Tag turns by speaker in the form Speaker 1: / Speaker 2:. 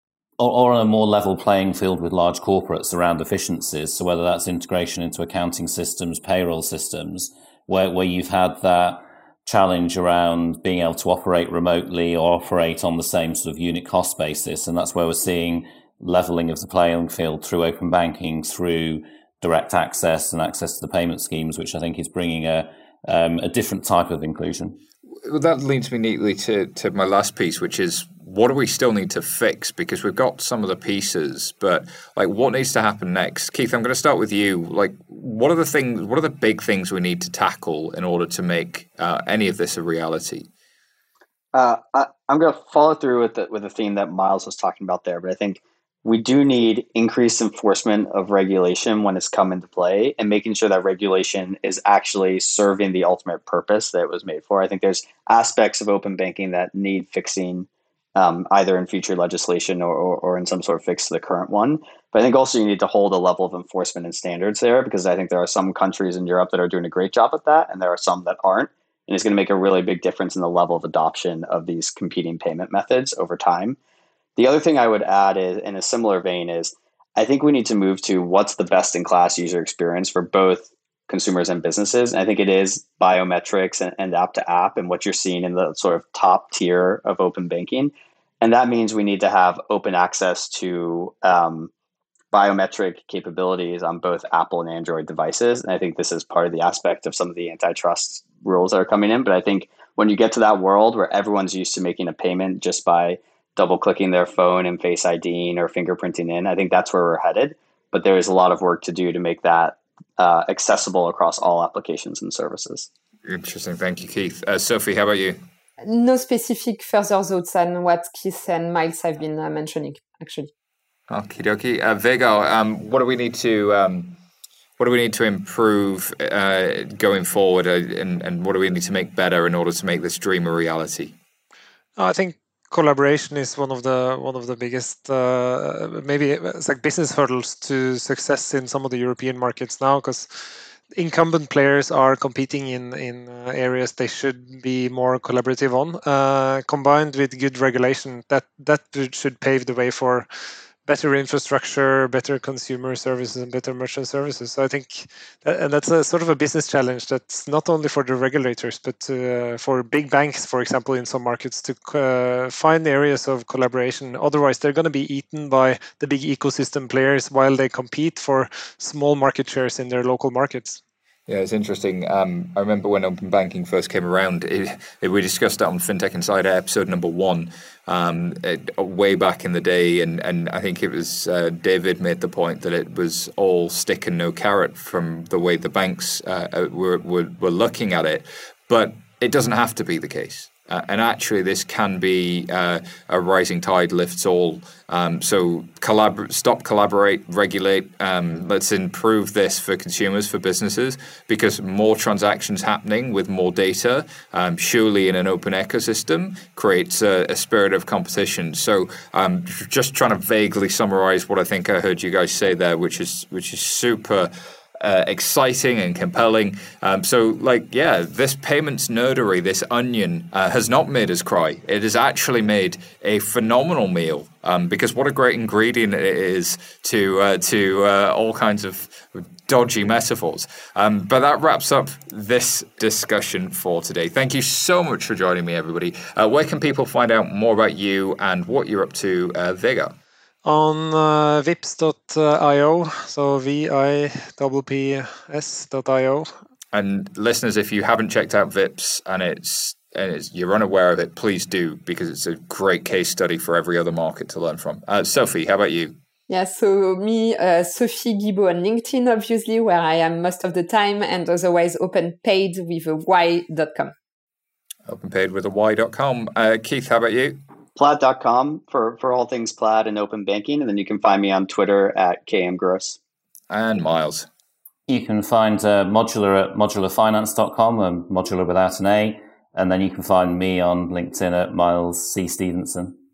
Speaker 1: or, or, on a more level playing field with large corporates around efficiencies. So whether that's integration into accounting systems, payroll systems, where, where you've had that challenge around being able to operate remotely or operate on the same sort of unit cost basis. And that's where we're seeing leveling of the playing field through open banking, through direct access and access to the payment schemes, which I think is bringing a, um, a different type of inclusion.
Speaker 2: Well, that leads me neatly to, to my last piece, which is what do we still need to fix? Because we've got some of the pieces, but like what needs to happen next? Keith, I'm going to start with you. Like, what are the things? What are the big things we need to tackle in order to make uh, any of this a reality?
Speaker 3: Uh, I, am going to follow through with the with the theme that Myles was talking about there, but I think we do need increased enforcement of regulation when it's come into play and making sure that regulation is actually serving the ultimate purpose that it was made for. I think there's aspects of open banking that need fixing um, either in future legislation or, or, or, in some sort of fix to the current one. But I think also you need to hold a level of enforcement and standards there because I think there are some countries in Europe that are doing a great job at that and there are some that aren't. And it's going to make a really big difference in the level of adoption of these competing payment methods over time. The other thing I would add is in a similar vein is I think we need to move to what's the best in class user experience for both consumers and businesses. And I think it is biometrics and, and app to app and what you're seeing in the sort of top tier of open banking and that means we need to have open access to um, biometric capabilities on both Apple and Android devices. And I think this is part of the aspect of some of the antitrust rules that are coming in. But I think when you get to that world where everyone's used to making a payment just by double clicking their phone and face IDing or fingerprinting in, I think that's where we're headed. But there is a lot of work to do to make that uh, accessible across all applications and services.
Speaker 2: Interesting. Thank you, Keith. Uh, Sophie, how about you?
Speaker 4: No specific further thoughts than what Keith and Myles have been uh, mentioning, actually.
Speaker 2: Okie dokie. Uh, Vegar, um, what do we need to um, what do we need to improve uh, going forward, uh, and, and what do we need to make better in order to make this dream a reality?
Speaker 5: I think collaboration is one of the one of the biggest uh, maybe it's like business hurdles to success in some of the European markets now because incumbent players are competing in in uh, areas they should be more collaborative on, uh, combined with good regulation. That that should pave the way for better infrastructure, better consumer services, and better merchant services. So I think, that, and that's a sort of a business challenge that's not only for the regulators, but uh, for big banks, for example, in some markets, to uh, find areas of collaboration. Otherwise, they're going to be eaten by the big ecosystem players while they compete for small market shares in their local markets.
Speaker 2: Yeah, it's interesting. Um, I remember when open banking first came around, it, it, we discussed that on FinTech Insider episode number one, um, it, way back in the day, and, and I think it was uh, David made the point that it was all stick and no carrot from the way the banks uh, uh were, were were looking at it, but it doesn't have to be the case. Uh, and actually, this can be uh, a rising tide lifts all. Um, so, collabor- stop, collaborate, regulate. Um, let's improve this for consumers, for businesses, because more transactions happening with more data, um, surely in an open ecosystem, creates a, a spirit of competition. So, um, just trying to vaguely summarize what I think I heard you guys say there, which is which is super uh, exciting and compelling. Um, so, like, yeah, this payments nerdery, this onion, uh, has not made us cry. It has actually made a phenomenal meal. Um, because what a great ingredient it is to uh, to uh, all kinds of dodgy metaphors. Um, but that wraps up this discussion for today. Thank you so much for joining me, everybody. Uh, where can people find out more about you and what you're up to, uh, Vegar?
Speaker 5: On uh, vipps.io, so V-I-P-P-S.io.
Speaker 2: And listeners, if you haven't checked out Vipps and it's and it's, you're unaware of it, please do because it's a great case study for every other market to learn from. Uh, Sophie, how about you?
Speaker 4: Yeah, so me, uh, Sophie Guibaud on LinkedIn, obviously, where I am most of the time, and otherwise openpayd with a y.com.
Speaker 2: Openpayd with a y.com. Uh, Keith, how about you?
Speaker 3: plaid.com for, for all things plaid and open banking. And then you can find me on Twitter at kmgrose.
Speaker 2: And Myles.
Speaker 1: You can find uh, Modulr at modulrfinance.com and Modulr without an A. And then you can find me on LinkedIn at Myles C. Stephenson.